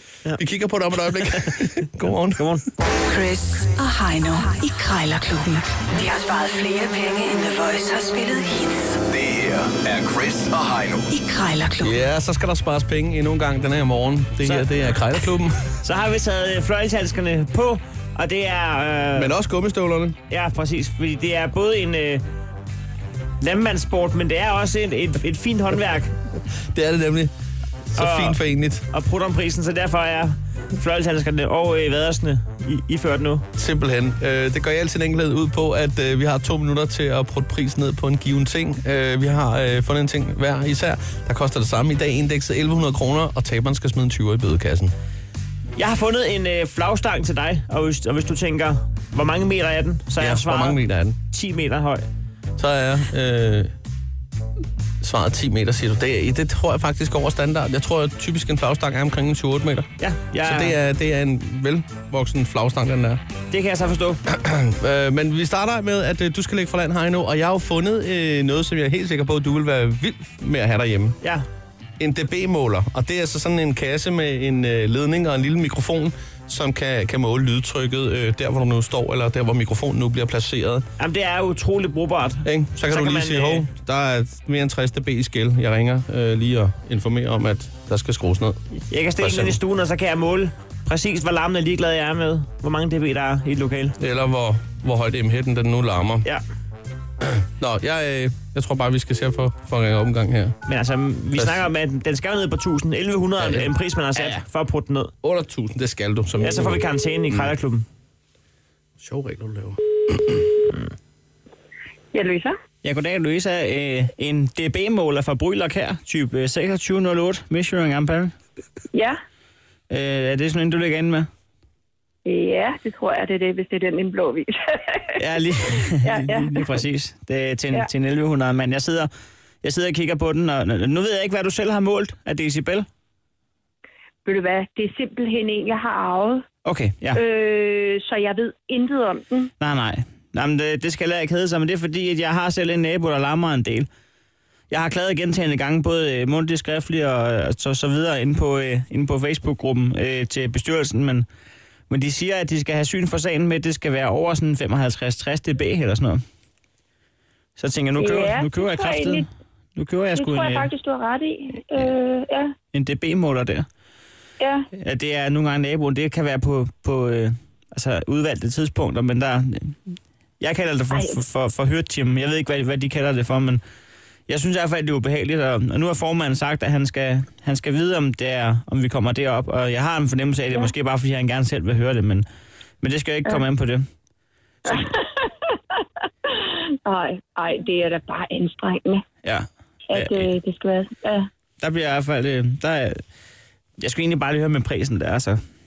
Ja. Ja. Vi kigger på det om et øjeblik. Godmorgen. Godmorgen. Chris og Heino i Krejlerklubben. De har sparet flere penge, end The Voice har spillet hits Det her er Chris og Heino. i Krejlerklubben. Ja, så skal der spares penge endnu en gang den her morgen. Det Så- her, det er Krejlerklubben. Så har vi taget øh, fløjlshandskerne på, og det er... Øh, Men også gummistøvlerne. Ja, præcis. Fordi det er både en øh, landmandssport, men det er også et, et, et fint håndværk Det er det nemlig. Så Og- fint forenligt. at prutte om prisen, så derfor er fløjlshandskerne og øh, vadersene i, iført nu. Simpelthen. Øh, det går i al sin enkelhed ud på, at øh, vi har to minutter til at prutte prisen ned på en given ting. Øh, vi har øh, fundet en ting hver især, der koster det samme. I dag indekset 1100 kroner, og taberen skal smide en 20 i bødekassen. Jeg har fundet en øh, flagstang til dig, og hvis, og hvis du tænker, hvor mange meter er den, så er jeg hvor svaret mange meter er den? 10 meter høj. Så er øh, svaret 10 meter, siger du. Det, er- det tror jeg faktisk over standard. Jeg tror at typisk en flagstang er omkring en 28 meter. Ja, jeg, Så det er, det er en velvoksen flagstang, den der. det kan jeg så forstå. Øh, men vi starter med, at øh, du skal lægge for land, Heino, og jeg har jo fundet øh, noget, som jeg er helt sikker på, at du vil være vild med at have derhjemme. Ja, En DB-måler, og det er altså sådan en kasse med en øh, ledning og en lille mikrofon, som kan, kan måle lydtrykket øh, der, hvor du nu står, eller der, hvor mikrofonen nu bliver placeret. Jamen, det er utroligt brugbart. Ikke? Så kan Så du kan lige man, sige, øh, hov, der er mere end 60 dB i skæl. Jeg ringer øh, lige og informerer om, at der skal skrues ned. Jeg kan For stille den eksempel. ind i stuen, og så kan jeg måle præcis, hvor larmende ligeglad jeg er med, hvor mange dB der er i et lokal. Eller hvor, hvor højt M-hætten den nu larmer. Ja, Nå, jeg, øh, jeg tror bare, vi skal se at få, få en omgang her. men altså, vi Præcis. snakker om, at den skal jo ned på 1000. 1100 Ja, ja, ja. ja. en pris, man har sat Ja, ja, ja. Mm. ja. for at putte den ned. 8.000, det skal du. Som Ja, så får vi karantæne i Krejlerklubben. Sjov regler, du laver. Jeg løser. Ja, goddag, Louisa. Øh, en DB-måler fra Brylok her, type øh, 2608, Measuring Ampere. Ja. Øh, er det sådan en, du ligger inde med? Ja, det tror jeg, det er det, hvis det er den i en blå vis. Ja, lige, Ja, ja, ja. ja. lige, lige præcis. Det er til en, ja. Ja. til en 1100 mand. Jeg sidder, jeg sidder og kigger på den, og nu ved jeg ikke, hvad du selv har målt af decibel. Ved du hvad, det er simpelthen en, jeg har arvet, Okay, ja. øh, så jeg ved intet om den. Nej, nej. Nej, men det, det skal heller ikke hedde sig, men det er fordi, at jeg har selv en nabo, der larmer en del. Jeg har klaget gentagende gange, både øh, mundtligt, skriftligt og øh, så, så videre, inde på, øh, inde på Facebook-gruppen øh, til bestyrelsen, men, men de siger, at de skal have syn for sagen med, at det skal være over sådan 55-60 dB eller sådan noget. Så tænker jeg, nu køber, Ja, nu køber jeg det tror jeg kraftet. egentlig- Nu køber jeg det sgu tror en, jeg øh, faktisk, du har ret i. Øh, ja, en dB-måler der. ja. Ja, det er nogle gange naboen. Det kan være på, på øh, altså udvalgte tidspunkter, men der... Jeg kalder det for, Ej. for, for, for hørtimen. Jeg ved ikke, hvad, hvad de kalder det for, men jeg synes i hvert fald, det er ubehageligt. Og, og nu har formanden sagt, at han skal, han skal vide, om, det er, om vi kommer derop. Og jeg har en fornemmelse af det, ja. måske bare fordi han gerne selv vil høre det, men, men det skal jo ikke komme an på det. Ej, ej, det er da bare anstrengende, Ja. at Ja, øh, det skal være. Ja. Der bliver i hvert fald... Øh, der er, jeg skulle egentlig bare lige høre med prisen der, så